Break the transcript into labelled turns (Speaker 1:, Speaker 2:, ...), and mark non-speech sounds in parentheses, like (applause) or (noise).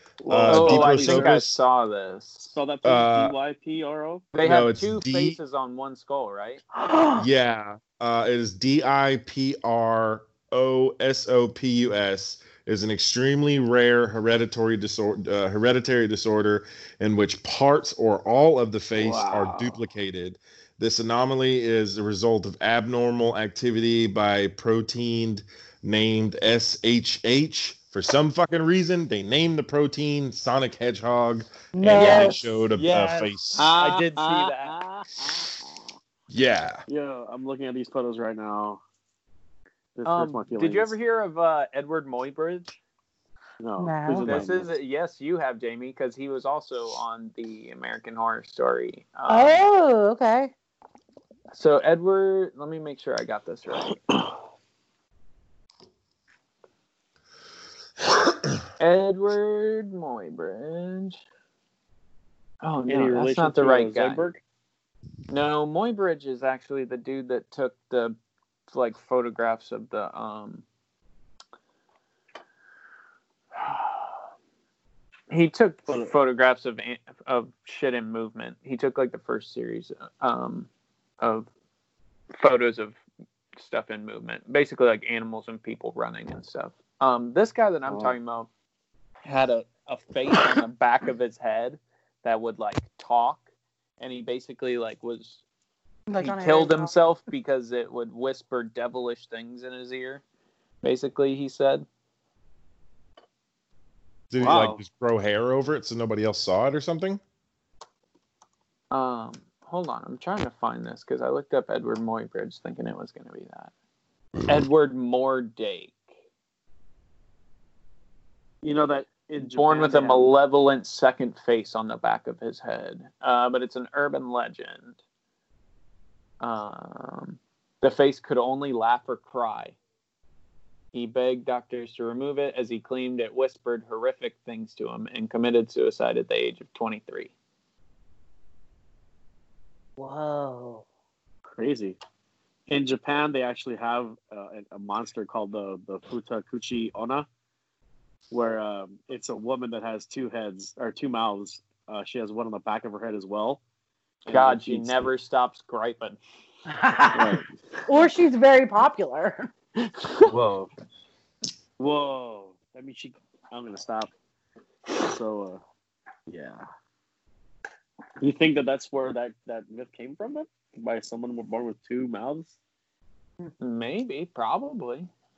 Speaker 1: Uh,
Speaker 2: oh, I
Speaker 1: Deeprosaurus?
Speaker 2: think I saw this.
Speaker 3: Spell that please.
Speaker 1: Uh,
Speaker 3: D Y P R O.
Speaker 2: They
Speaker 1: No,
Speaker 2: have
Speaker 1: it's
Speaker 2: two
Speaker 1: D-
Speaker 2: faces on one skull, right?
Speaker 1: Yeah. Uh, it is D I P R O S O P U S. Is an extremely rare hereditary disorder, uh, hereditary disorder in which parts or all of the face
Speaker 2: Wow.
Speaker 1: are duplicated. This anomaly is the result of abnormal activity by protein named SHH For some fucking reason, they named the protein Sonic Hedgehog,
Speaker 4: No.
Speaker 1: and then it
Speaker 2: Yes.
Speaker 1: showed a, a
Speaker 2: Yes. Ah.
Speaker 1: face.
Speaker 2: I did see that. ah.
Speaker 1: yeah,
Speaker 3: Yeah, I'm looking at these photos right now. This hurts my
Speaker 2: Um, did
Speaker 3: feelings.
Speaker 2: you ever hear of uh, Edward Muybridge?
Speaker 3: No.
Speaker 4: No.
Speaker 3: is
Speaker 2: This
Speaker 3: mine.
Speaker 2: is yes, you have Jamie because he was also on the American Horror Story. Um,
Speaker 4: Oh, okay.
Speaker 2: So Edward, let me make sure I got this
Speaker 3: (coughs)
Speaker 2: right. Edward Moybridge. Oh
Speaker 3: Any
Speaker 2: no, that's
Speaker 3: relation
Speaker 2: not the
Speaker 3: to, uh,
Speaker 2: right guy.
Speaker 3: Zoidberg?
Speaker 2: No, Moybridge is actually the dude that took the like photographs of the um (sighs) He took
Speaker 3: Photo-
Speaker 2: photographs of an- of shit in movement. He took like the first series um of photos of stuff in movement, basically like animals and people running and stuff. Um this guy that I'm
Speaker 3: Oh.
Speaker 2: talking about had a a face on the back of his head that would like talk and he basically like was
Speaker 4: Like on
Speaker 2: he
Speaker 4: a
Speaker 2: killed
Speaker 4: Harry
Speaker 2: himself because it would whisper devilish things in his ear. Basically, he said,
Speaker 1: did
Speaker 3: Wow.
Speaker 1: he like just grow hair over it so nobody else saw it or something?
Speaker 2: um, "Hold on, I'm trying to find this because I looked up Edward Moybridge thinking it was going to be that Edward Moordake,
Speaker 3: You know that in Japan,
Speaker 2: born with a
Speaker 3: they have-
Speaker 2: malevolent second face on the back of his head, uh, but it's an urban legend. Um, the face could only laugh or cry. He begged doctors to remove it as he claimed it whispered horrific things to him and committed suicide at the age of 23.
Speaker 4: Whoa.
Speaker 3: crazy. In Japan, they actually have uh, a, a monster called the the Futakuchi Ona, where um, it's a woman that has two heads or two mouths. Uh, she has one on the back of her head as well. And when
Speaker 2: God, she
Speaker 3: eats-
Speaker 2: never stops griping.
Speaker 3: Right.
Speaker 4: or she's very popular.
Speaker 3: Whoa. Whoa. I mean, she. I'm gonna stop. So, uh, yeah. You think that that's where that that myth came from? Then, by someone born with two mouths?
Speaker 2: Maybe, probably.